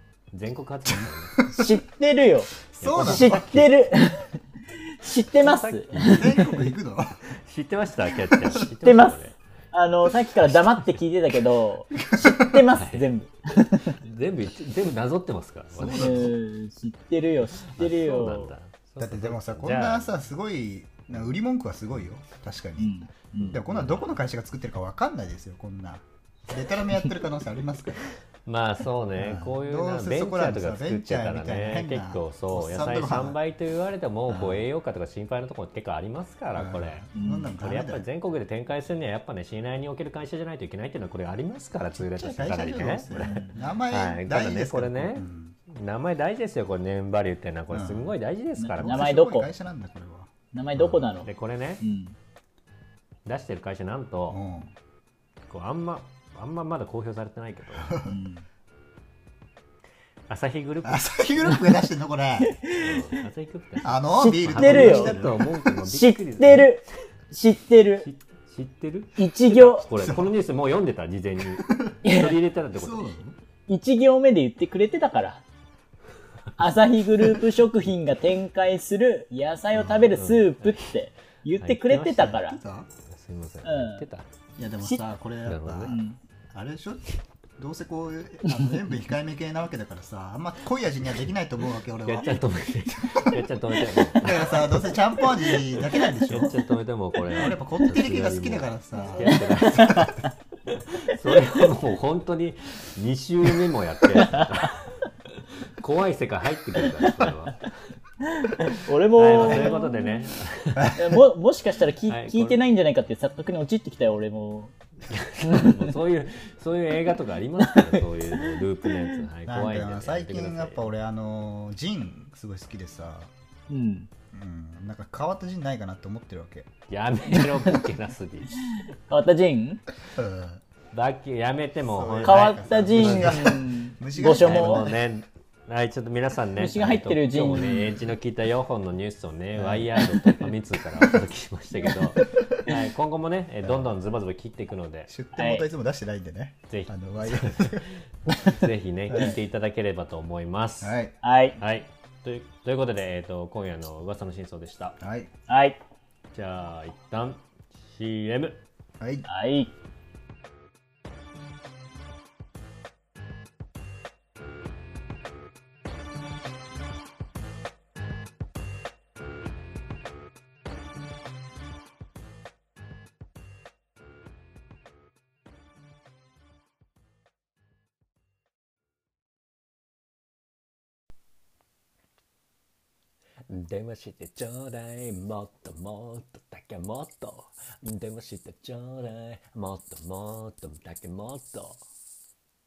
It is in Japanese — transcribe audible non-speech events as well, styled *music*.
全国発売なんです *laughs* 知ってるよそうな知っのてる *laughs* 知ってます全国行くの知ってましたキャッチャー知ってますあのさっきから黙って聞いてたけど知ってます全部全部言って全部なぞってますからそうなのうん知ってるよ知ってるあそうなんよだだってでもさこんじゃあなさすごいな売り文句はすごいよ確かうにんうんでもこんなのどこの会社が作ってるかわかんないですよこんなデタラメやってる可能性ありますからまあそうね、うんこういうどなうせベンチそこャらーのとさか作っちゃったらベンチャーねみたいな変結な構そうお野っさん菜とか3倍と言われてもこううん栄養価とか心配なところ結構ありますからこれ。うんそんなのこダれやメっぱだりよ全国で展開するにはやっぱね信頼における会社じゃないといけないっていうのはこれありますから通ち例っちとゃいして会かな社りじゃないねですよこ名はい前大事ですからこれねうんれ名前大事ですよこれネームバリューっていうのはこれすごい大事ですから、うんこれ名前どこすごい会社なんだこれは名前どこなのでこれねうん出してる会社なんうとんこうあんまあんままだ公表されてないけどうんアサヒグループアサヒグループが出してんのこれ *laughs* うんアサヒグループだあのビール知ってるよ発売したと思うけどびっくり知ってる知ってるし知ってる一行これこのニュースもう読んでた事前に取り入れたらってこそうとなの一行目で言ってくれてたからアサヒグループ食品が展開する野菜を食べるスープって言ってくれてたから知っ、てたすみません、ん言ってたいやでも知っさこれやっぱなるほどうんあれでしょどうせこういうあの塩分控えめ系なわけだからさあんま濃い味にはできないと思うわけ俺やはっちゃんだ止めてやっちゃん止めてもからさどうせちゃんぽん味だけなんでしょうやっちゃん止めてもうこれ俺やっぱこってり系が好きだからさやってないそれはもう本当に2週目もやってる怖い世界入ってくるからこれは俺はい、ということもでねももしかしたら聞,、はい聞いてないんじゃないかっていう錯覚に陥ってきたよ俺ももうそういうそういう映画とかありますからそういうループのやつ、はい、なん怖かいんで、ねな、最近やっぱや俺あのジンすごい好きでさうんうんなんか変わったジンないかなって思ってるわけめてくださいやめろボケなすぎ変わったジンうんだけやめてもうそう本変当にわったジ虫がン虫がご所も望うね、はい、ちょっと皆さんね、虫が入ってるジーン今日もね、エッジの効いた4本のニュースをね、ワイヤードとパミツからお届けしましたけ *laughs* ど、はい、今後もね、えどんどんズバズバ切っていくので、出店元いつも出してないんでね、ぜひあのワイヤーでぜひね、聞いていただければと思います。。はいいはいというということで、えっ、と、今夜の噂の真相でした。はいはいじゃあ、一旦 CM。はいはい電話してちょうだいもっともっとだけもっと電話してちょうだいもっともっとだけもっと